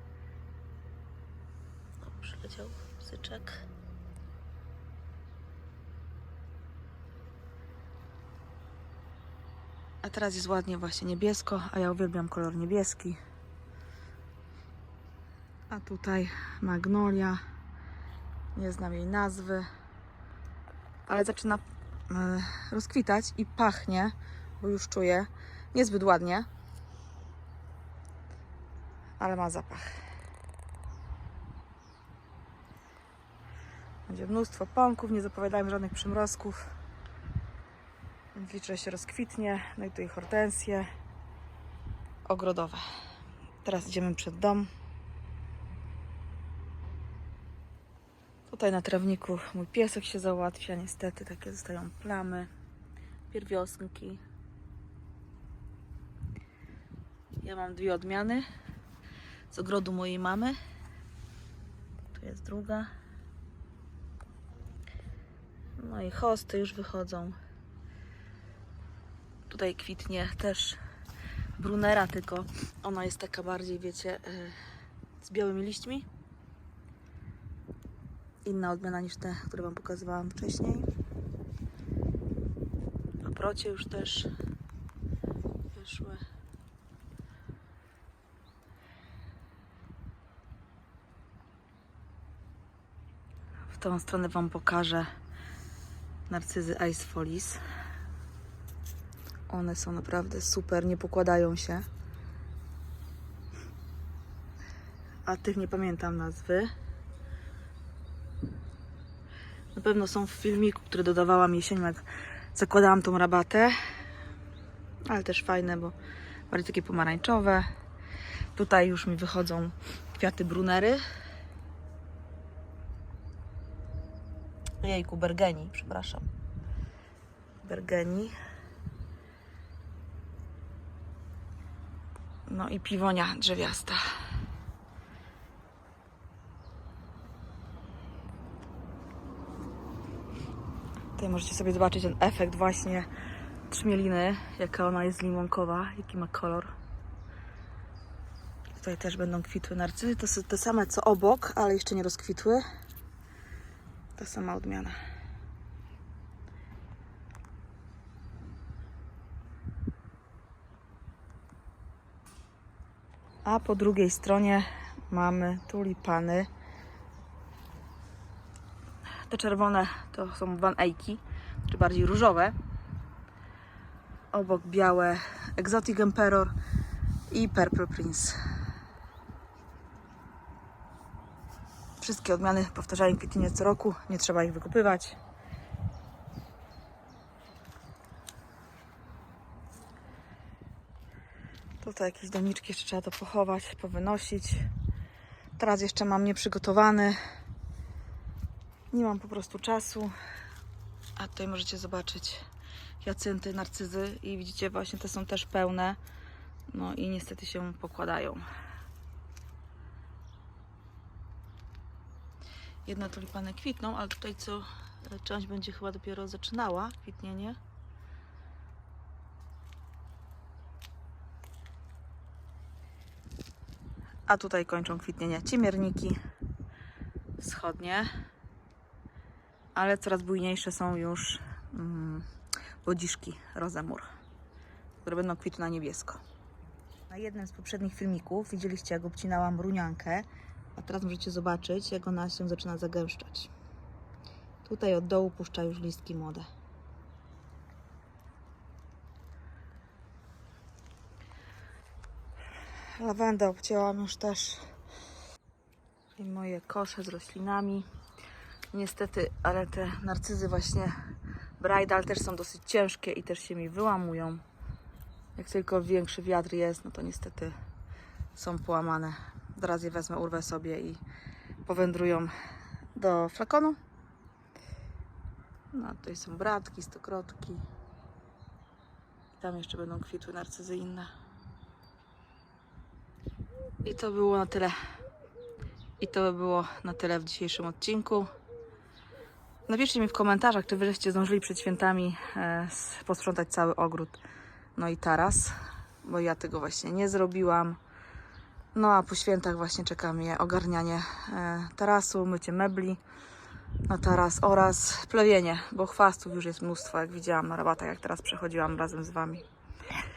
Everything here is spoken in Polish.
O, przyleciał syczek. A teraz jest ładnie właśnie niebiesko, a ja uwielbiam kolor niebieski. A tutaj magnolia. Nie znam jej nazwy. Ale zaczyna e, rozkwitać i pachnie, bo już czuję. Niezbyt ładnie. Ale ma zapach. Będzie mnóstwo pąków, nie zapowiadają żadnych przymrozków. Liczę, się rozkwitnie. No i tutaj hortensje ogrodowe. Teraz idziemy przed dom. Tutaj na trawniku mój piesek się załatwia. Niestety takie zostają plamy, pierwiosnki. Ja mam dwie odmiany z ogrodu mojej mamy. Tu jest druga. No i hosty już wychodzą. Tutaj kwitnie też brunera, tylko ona jest taka bardziej, wiecie, y, z białymi liśćmi. Inna odmiana niż te, które Wam pokazywałam wcześniej. Paprocie już też wyszły. W tą stronę Wam pokażę narcyzy Ice Folies. One są naprawdę super, nie pokładają się. A tych nie pamiętam nazwy. Na pewno są w filmiku, który dodawałam jesienią, jak zakładałam tą rabatę. Ale też fajne, bo bardziej takie pomarańczowe. Tutaj już mi wychodzą kwiaty brunery. Jejku, bergeni, przepraszam. Bergeni. No i piwonia drzewiasta. Tutaj możecie sobie zobaczyć ten efekt właśnie trzmieliny, jaka ona jest limonkowa, jaki ma kolor. Tutaj też będą kwitły narcyzy. To są te same co obok, ale jeszcze nie rozkwitły. Ta sama odmiana. A po drugiej stronie mamy tulipany. Te czerwone to są Van Eycki, czy bardziej różowe. Obok białe Exotic Emperor i Purple Prince. Wszystkie odmiany powtarzają kwitnienie co roku, nie trzeba ich wykupywać. Tutaj jakieś doniczki jeszcze trzeba to pochować, powynosić. Teraz jeszcze mam nieprzygotowany. Nie mam po prostu czasu. A tutaj możecie zobaczyć jacynty, narcyzy i widzicie właśnie te są też pełne. No i niestety się pokładają. Jedne tulipany kwitną, ale tutaj co e, część będzie chyba dopiero zaczynała kwitnienie. A tutaj kończą kwitnienie ciemierniki wschodnie. Ale coraz bujniejsze są już mm, wodziszki rozemur, które będą kwitły na niebiesko. Na jednym z poprzednich filmików widzieliście, jak obcinałam runiankę, a teraz możecie zobaczyć, jak ona się zaczyna zagęszczać. Tutaj od dołu puszcza już listki młode. Lawendę obcięłam już też. I moje kosze z roślinami. Niestety, ale te narcyzy właśnie bridal też są dosyć ciężkie i też się mi wyłamują. Jak tylko większy wiatr jest, no to niestety są połamane. Teraz je wezmę, urwę sobie i powędrują do flakonu No, tutaj są bratki, stokrotki. I tam jeszcze będą kwitły narcyzy inne. I to było na tyle. I to by było na tyle w dzisiejszym odcinku. Napiszcie mi w komentarzach, czy wy żeście zdążyli przed świętami e, posprzątać cały ogród, no i taras, bo ja tego właśnie nie zrobiłam. No a po świętach właśnie czeka mnie ogarnianie e, tarasu, mycie mebli na taras oraz plewienie, bo chwastów już jest mnóstwo, jak widziałam na rabatach, jak teraz przechodziłam razem z Wami.